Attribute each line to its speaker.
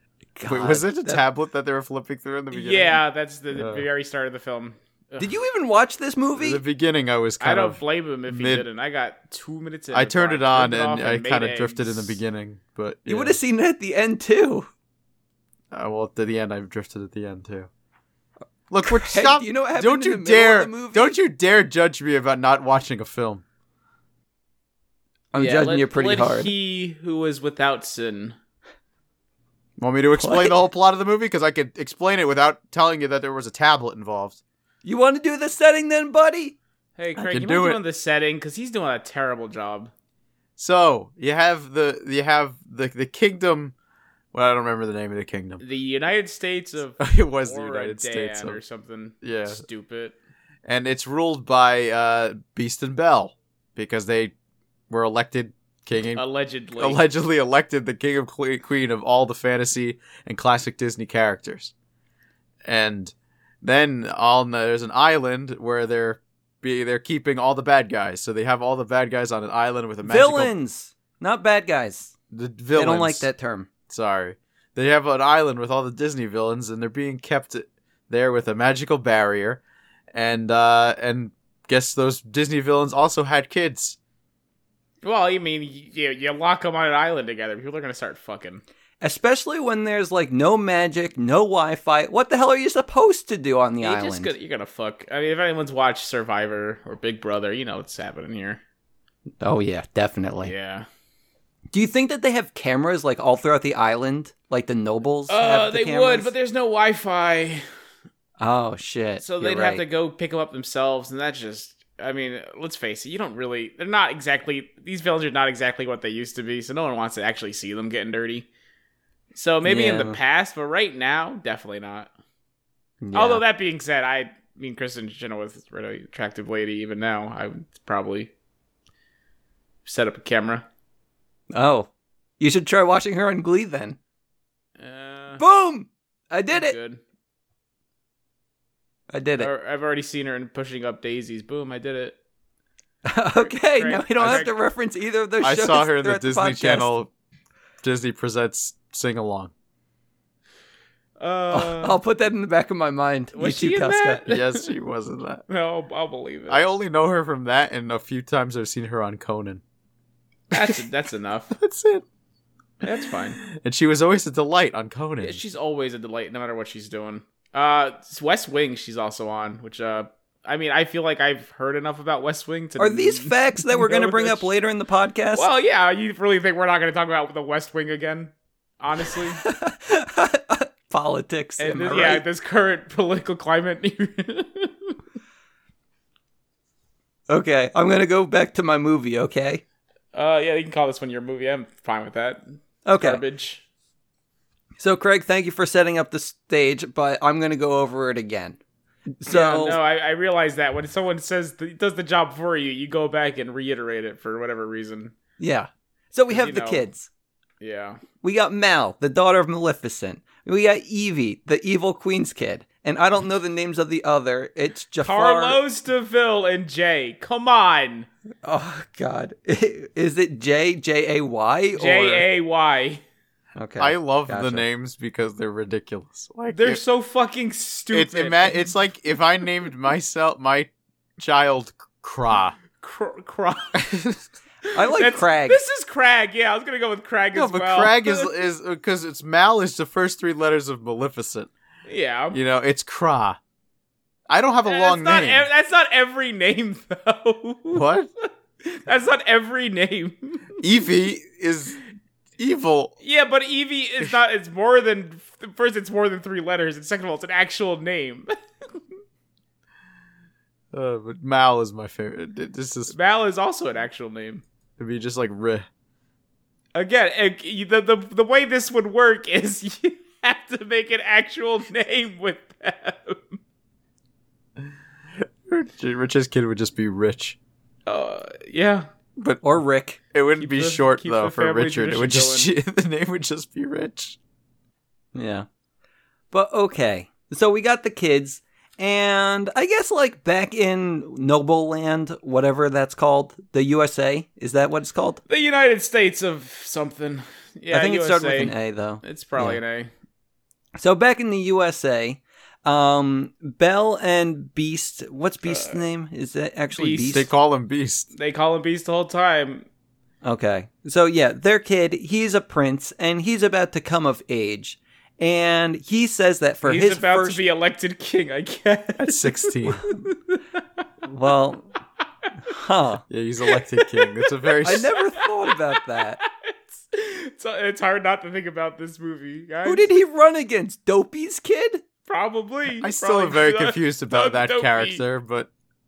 Speaker 1: Wait,
Speaker 2: God,
Speaker 1: was it a
Speaker 2: that-
Speaker 1: tablet that they were flipping through in the beginning?
Speaker 3: Yeah, that's the
Speaker 1: Yeah.
Speaker 3: very start of the film.
Speaker 2: Did you even watch this
Speaker 1: In
Speaker 2: movie?
Speaker 1: the beginning, I was
Speaker 3: I
Speaker 1: kind
Speaker 3: don't
Speaker 1: of.
Speaker 3: blame him if he
Speaker 1: mid-
Speaker 3: didn't. I got two minutes. in
Speaker 1: I
Speaker 3: before
Speaker 1: turned it on and,
Speaker 3: off
Speaker 1: I
Speaker 3: made
Speaker 1: kind of drifted in the
Speaker 3: eggs.
Speaker 1: beginning, but
Speaker 2: You
Speaker 1: yeah.
Speaker 2: would have seen it at the end too.
Speaker 1: Uh, well, to the end, I've drifted at the end too. Look, we're
Speaker 2: Hey,
Speaker 1: stop.
Speaker 2: do you know what happened
Speaker 1: don't
Speaker 2: in the
Speaker 1: you
Speaker 2: middle of
Speaker 1: dare!
Speaker 2: the movie?
Speaker 1: Don't you dare judge me about not watching a film.
Speaker 2: I'm
Speaker 3: Yeah,
Speaker 2: judging
Speaker 3: let-
Speaker 2: you pretty
Speaker 3: let
Speaker 2: hard.
Speaker 3: He who was without sin.
Speaker 1: Want me to explain
Speaker 2: What?
Speaker 1: the whole plot of the movie? Because I could explain it without telling you that there was a tablet involved.
Speaker 2: You want to do the setting then, buddy?
Speaker 3: Hey,
Speaker 1: I
Speaker 3: Craig,
Speaker 1: can
Speaker 3: you
Speaker 1: do
Speaker 3: mind
Speaker 1: it.
Speaker 3: doing the setting because he's doing a terrible job.
Speaker 1: So you have the you have the the kingdom. Well, I don't remember the name of the kingdom.
Speaker 3: The United States of
Speaker 1: it was the United
Speaker 3: Oradan
Speaker 1: States,
Speaker 3: or
Speaker 1: of,
Speaker 3: something.
Speaker 1: Yeah.
Speaker 3: stupid.
Speaker 1: and it's ruled by uh, Beast and Bell because they were elected king and
Speaker 3: Allegedly,
Speaker 1: allegedly elected the king of cle- queen of all the fantasy and classic Disney characters. And then on the, there's an island where they're be, they're keeping all the bad guys. So they have all the bad guys on an island with a magical
Speaker 2: Villains, not bad guys.
Speaker 1: The
Speaker 2: I
Speaker 1: villains.
Speaker 2: They don't like that term.
Speaker 1: Sorry. They have an island with all the Disney villains, and they're being kept there with a magical barrier. And uh, and guess those Disney villains also had kids.
Speaker 3: well, I mean, you, you lock them on an island together, people are gonna start fucking.
Speaker 2: Especially when there's like no magic, no Wi-Fi. What the hell are you supposed to do on the
Speaker 3: You
Speaker 2: island?
Speaker 3: just gonna, you're gonna fuck. I mean, if anyone's watched Survivor or Big Brother, you know what's happening here.
Speaker 2: Oh yeah, definitely.
Speaker 3: Yeah.
Speaker 2: Do you think that they have cameras like all throughout the island, like the nobles?
Speaker 3: Oh,
Speaker 2: have the
Speaker 3: they would,
Speaker 2: cameras?
Speaker 3: but there's no Wi-Fi,
Speaker 2: oh shit.
Speaker 3: so
Speaker 2: You're
Speaker 3: they'd have
Speaker 2: right.
Speaker 3: to go pick them up themselves, and that's just. I mean, let's face it. You don't really. They're not exactly. These villains are not exactly what they used to be, so no one wants to actually see them getting dirty. So maybe in
Speaker 2: Yeah.
Speaker 3: the past, but right now, definitely not.
Speaker 2: Yeah.
Speaker 3: Although that being said, I mean Kristen Chenoweth is a really attractive lady. Even now, I would probably set up a camera.
Speaker 2: oh, you should try watching her on Glee then.
Speaker 3: Uh,
Speaker 2: Boom! I did it.
Speaker 3: Good.
Speaker 2: I did it.
Speaker 3: Or- I've already seen her in pushing up daisies. Boom! I did it.
Speaker 2: okay,
Speaker 3: Craig,
Speaker 2: now we don't
Speaker 3: I-
Speaker 2: have to reference either of those.
Speaker 1: I
Speaker 2: shows
Speaker 1: saw her in the
Speaker 2: throughout
Speaker 1: Disney
Speaker 2: podcast.
Speaker 1: Channel Disney Presents Sing Along.
Speaker 3: Uh,
Speaker 2: I'll put that in the back of my mind.
Speaker 3: was
Speaker 2: Oh, you
Speaker 3: she
Speaker 2: too,
Speaker 3: in
Speaker 2: Casca.
Speaker 3: that?
Speaker 1: Yes, she was in that.
Speaker 3: No, I'll believe it.
Speaker 1: I only know her from that, and a few times I've seen her on Conan.
Speaker 3: that's that's enough.
Speaker 1: That's it.
Speaker 3: That's fine.
Speaker 1: And she was always a delight on Conan.
Speaker 3: Yeah, She's always a delight, no matter what she's doing. Uh, West Wing, she's also on. Which, uh, I mean, I feel like I've heard enough about West Wing to.
Speaker 2: Are these facts that we're going to
Speaker 3: know
Speaker 2: bring
Speaker 3: that
Speaker 2: up
Speaker 3: she-
Speaker 2: later in the podcast?
Speaker 3: Well, yeah. You really think we're not going to talk about the West Wing again? Honestly,
Speaker 2: Politics.
Speaker 3: And
Speaker 2: am
Speaker 3: this-
Speaker 2: I
Speaker 3: yeah,
Speaker 2: right?
Speaker 3: this current political climate.
Speaker 2: Okay, I'm going to go back to my movie, okay?
Speaker 3: uh, yeah, you can call this one your movie. I'm fine with that.
Speaker 2: Okay.
Speaker 3: Garbage.
Speaker 2: So, Craig, thank you for setting up the stage, but I'm going to go over it again.
Speaker 3: Yeah,
Speaker 2: So,
Speaker 3: no, I, I realize that when someone says the, does the job for you, you go back and reiterate it for whatever reason.
Speaker 2: yeah. So, we have
Speaker 3: You
Speaker 2: the
Speaker 3: know.
Speaker 2: kids.
Speaker 3: Yeah.
Speaker 2: We got Mal, the daughter of Maleficent. We got Evie, the evil queen's kid. And I don't know the names of the other. It's Jafar.
Speaker 3: Carlos DeVille and Jay. Come on.
Speaker 2: Oh, God. Is it J? J A Y? or-
Speaker 3: J A Y.
Speaker 2: Okay.
Speaker 1: I love the
Speaker 2: Gotcha.
Speaker 1: names because they're ridiculous. Like
Speaker 3: They're
Speaker 1: it-
Speaker 3: so fucking stupid.
Speaker 1: it's ima- it's like if I named myself my child Cra.
Speaker 3: Cr- Crag.
Speaker 2: I like Craig.
Speaker 3: This is Crag. Yeah, I was gonna go with Crag
Speaker 1: No,
Speaker 3: as
Speaker 1: but
Speaker 3: well.
Speaker 1: Crag is is because it's Mal is the first three letters of Maleficent.
Speaker 3: yeah.
Speaker 1: You know, it's Cra. I don't have a
Speaker 3: That's
Speaker 1: long
Speaker 3: not
Speaker 1: name.
Speaker 3: ev- that's not every name though.
Speaker 1: what
Speaker 3: That's not every name.
Speaker 1: Evie is evil.
Speaker 3: Yeah, but Evie is not. It's more than first. It's more than three letters, and second of all, it's an actual name.
Speaker 1: Uh, but Mal is my favorite. Th- This is
Speaker 3: Mal is also an actual name.
Speaker 1: it'd be just like Reh.
Speaker 3: Again, eh, you- the the the way this would work is you have to make an actual name with them.
Speaker 1: Rich- Rich's kid would just be rich,
Speaker 3: Uh, yeah.
Speaker 1: but
Speaker 2: or Rick.
Speaker 1: it wouldn't
Speaker 3: Keep
Speaker 1: be
Speaker 3: the-
Speaker 1: short
Speaker 3: keep
Speaker 1: though
Speaker 3: the
Speaker 1: for
Speaker 3: family
Speaker 1: Richard. It would just
Speaker 3: tradition
Speaker 1: the name would just be Rich.
Speaker 2: Yeah. But okay. So we got the kids and I guess like back in Noble Land, whatever that's called, the USA, is that what it's called?
Speaker 3: The United States of something. Yeah,
Speaker 2: I think it
Speaker 3: USA.
Speaker 2: started with an A though.
Speaker 3: It's probably
Speaker 2: Yeah.
Speaker 3: an
Speaker 2: So back in the USA, um Bell and Beast, what's Beast's name? Is that actually
Speaker 3: Uh, Beast.
Speaker 2: Beast?
Speaker 1: They call him Beast.
Speaker 3: A. They call him Beast the whole time.
Speaker 2: Okay. So yeah, their kid, he's a prince and he's about to come of age. and he says that for
Speaker 3: He's
Speaker 2: his
Speaker 3: about
Speaker 2: first
Speaker 3: to be elected king, I guess.
Speaker 1: At 16.
Speaker 2: well, huh?
Speaker 1: yeah, he's elected king. It's a very.
Speaker 2: I never thought about that.
Speaker 3: it's, it's, it's hard not to think about this movie, guys.
Speaker 2: Who did he run against? Dopey's kid?
Speaker 3: Probably.
Speaker 1: I still am very
Speaker 3: Probably-
Speaker 1: confused about
Speaker 3: Don't-
Speaker 1: that
Speaker 3: don't
Speaker 1: character, but